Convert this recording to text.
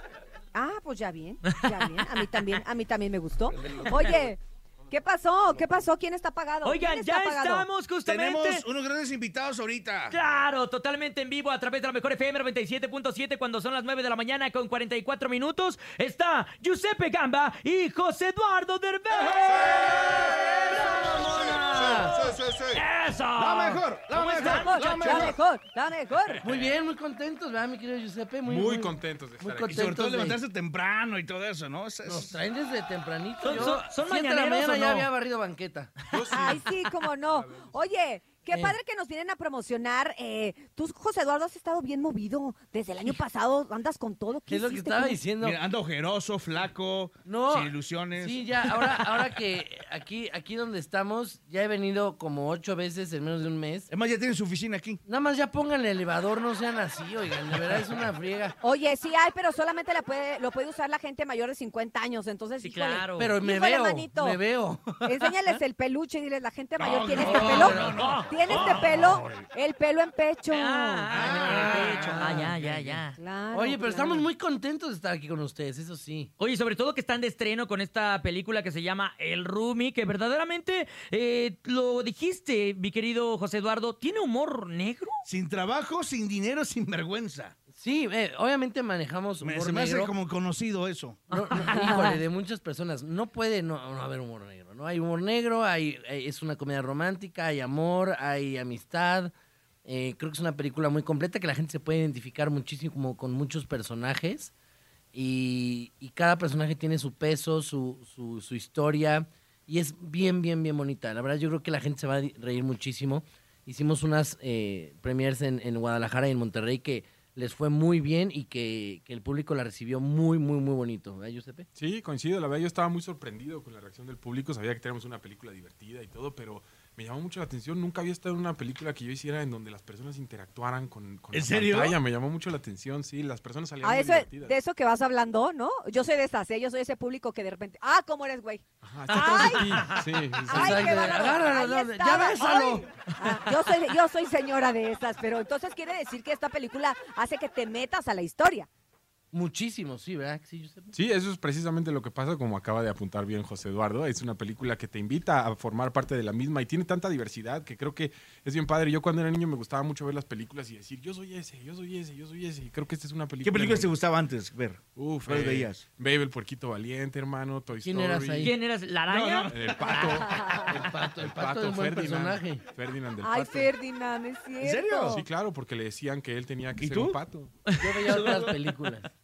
Ah, pues ya bien, ya bien. A mí también, a mí también me gustó. Oye, ¿qué pasó? ¿Qué pasó? ¿Quién está apagado? Oigan, ¿Quién está ya apagado? estamos justamente. Tenemos unos grandes invitados ahorita. Claro, totalmente en vivo a través de la mejor FM 97.7 cuando son las 9 de la mañana con 44 minutos. Está Giuseppe Gamba y José Eduardo Derbez. ¡Eso, mamona! Sí, sí, sí. ¡Eso! La mejor, la ¿Cómo mejor, están, la muchachos? La mejor, la mejor. Muy bien, muy contentos, ¿verdad, mi querido Giuseppe? Muy contentos de muy estar aquí. Y sobre todo contentos de- levantarse temprano y todo eso, ¿no? Es- es- Nos traen desde Ah. tempranito. Son- yo, son- son siete de la mañaneros mañana o ya no? había barrido banqueta. Yo sí. Ay, sí, cómo no. Oye, qué Eh. padre que nos vienen a promocionar. Eh, tú, José Eduardo, has estado bien movido. Desde el año pasado andas con todo. ¿Qué Es lo que hiciste? estaba ¿Cómo- diciendo. Mira, anda ojeroso, flaco, No. sin ilusiones. Sí, ya, ahora, ahora que aquí, aquí donde estamos, ya he venido como ocho veces en menos de un mes. Es más, ya tiene su oficina aquí. Nada más ya pongan el elevador, no sean así, oigan, de verdad es una friega. Oye, sí hay, pero solamente la puede, lo puede usar la gente mayor de 50 años. Entonces, Sí, híjole, claro. Pero me Híjole, veo, manito. me veo. Enséñales el peluche y diles, la gente mayor tiene no, este pelo. no, no, tiene este pelo, el pelo en pecho. Ah, ah, el pecho. Ah, ya, ya, ya. Claro, Oye, pero claro. estamos muy contentos de estar aquí con ustedes, eso sí. Oye, sobre todo que están de estreno con esta película que se llama El Rumi, que verdaderamente eh, lo dijiste, mi querido José Eduardo, ¿tiene humor negro? Sin trabajo, sin dinero, sin vergüenza. Sí, eh, obviamente manejamos Me, humor se me hace negro. como conocido eso. No, no, híjole, de muchas personas. No puede no, no haber humor negro. No hay humor negro, hay, hay- es una comedia romántica, hay amor, hay amistad. Eh, creo que es una película muy completa que la gente se puede identificar muchísimo como con muchos personajes. Y, y cada personaje tiene su peso, su, su, su historia. Y es bien, bien, bien bonita. La verdad, yo creo que la gente se va a di- reír muchísimo. Hicimos unas eh, premiers en, en Guadalajara y en Monterrey que les fue muy bien y que, que el público la recibió muy, muy, muy bonito. ¿Verdad, Giuseppe? Sí, coincido. La verdad, yo estaba muy sorprendido con la reacción del público. Sabía que teníamos una película divertida y todo, pero me llamó mucho la atención. Nunca había estado en una película que yo hiciera en donde las personas interactuaran con, con ¿En la serio? pantalla. Me llamó mucho la atención, sí. Las personas salían Ah, muy eso, divertidas. de eso que vas hablando, ¿no? Yo soy de esas, ¿eh? Yo soy ese público que de repente. ¡Ah, cómo eres, güey! Ajá, está atrás de ti. Sí, sí, sí. ¡Ay, qué Exacto. bárbaro! Agárralo, Ahí dale, estaba. ya bésalo. ¡Ay! Ah, yo, soy, yo soy señora de esas, pero entonces quiere decir que esta película hace que te metas a la historia. Muchísimo, sí, ¿verdad? que Sí, Giuseppe. Sí, eso es precisamente lo que pasa, como acaba de apuntar bien José Eduardo. Es una película que te invita a formar parte de la misma y tiene tanta diversidad que creo que es bien padre. Yo cuando era niño me gustaba mucho ver las películas y decir, yo soy ese, yo soy ese, yo soy ese. Y creo que esta es una película. ¿Qué películas te en donde- gustaba antes ver? Uf, ¿Cuáles eh, veías? Babe, el puerquito valiente, hermano, Toy ¿Quién Story. eh, eras ahí? ¿Quién eras? ¿La araña? El pato. El pato, el pato es un buen personaje. Ferdinand del ¡Ay, pato. Ferdinand, es cierto! serio? Sí, claro, porque le decían que él tenía que ¿Y ser tú? un pato. Yo veía otras películas.